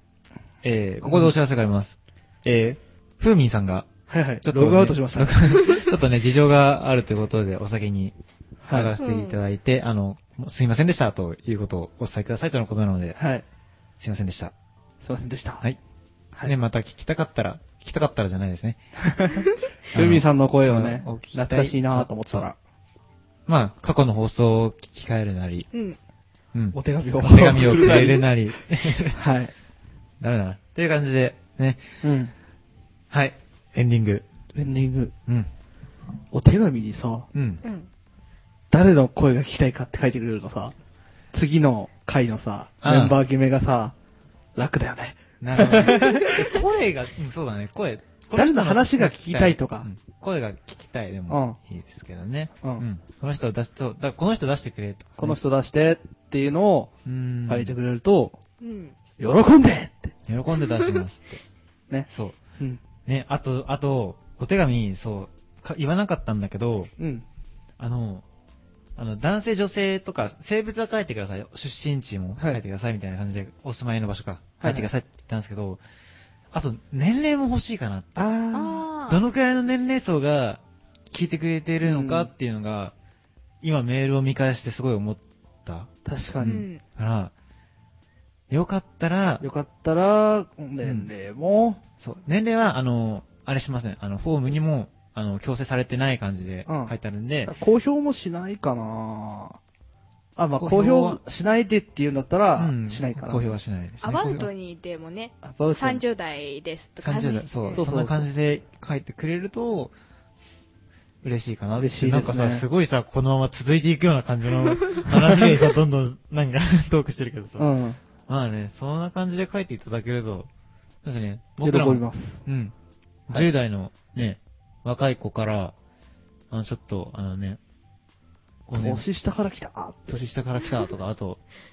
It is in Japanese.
えー、ここでお知らせがあります。えー、ふーみんさんが、はいはい。ちょっと、ログアウトしました。ログアウトちょっとね、事情があるということで、お酒には上い。がらはせていただいて、あの、すいませんでしたということをお伝えくださいとのことなので、い。すいませんでした。すいませんでした。。。はいい。ね、また聞きたかったら、聞きたかったらじゃないですねルミさんの声をねあのお聞、きしたい懐かしいなーと思ったら、まあ、過去の放送を聞き返るなり、うん。うん。お手紙を。お手紙をくれるなり、はい。ダメだな。っていう感じで、ね。うん。はい。エンディング。エンディング。うん。お手紙にさ、うん。うん。誰の声が聞きたいかって書いてくれるとさ、次の回のさ、うんメンバー決めがさ、楽だよね。なるほどね。 声が、うんそうだね、声。こ人誰の話が聞きたいとかうん声が聞きたいでもいいですけどね。うんこの人を出しそう、だからこの人出してくれとかね、この人出してっていうのをうん。書いてくれると、うん。喜んでって。喜んで出します って。ね。そう。うん。ね、あと、あと、お手紙、そう、か言わなかったんだけど、うん。あの、あの、男性女性とか、性別は書いてください。出身地も書いてくださいみたいな感じで、お住まいの場所か、書いてくださいって言ったんですけど、あと、年齢も欲しいかな。ああどのくらいの年齢層が聞いてくれてるのかっていうのが、今メールを見返してすごい思ったー、確うかに。ん。から、よかったら、よかったら、年齢も、そう、年齢は、あの、あれしません。あの、フォームにも、あの、強制されてない感じでうん書いてあるんで、公表もしないかなあ、まあ、公公表は表しないでっていうんだったら、うんしないかな。公表はしないです、ね。アバウトにでもね、アバウトに30代ですとか、ね。 30代、そそう、うそうそんな感じで書いてくれると、嬉しいかなって嬉しいですねなんかさ、すごいさ、このまま続いていくような感じの話 でさ、どんどん、なんか、 トークしてるけどさ。うん。まあね、そんな感じで書いていただけると、そうですね、喜僕らびも、ます。うん、はい10代のね、若い子から、あの、ちょっと、あのね、こうね年下から来た。あ年下から来たとか、あと、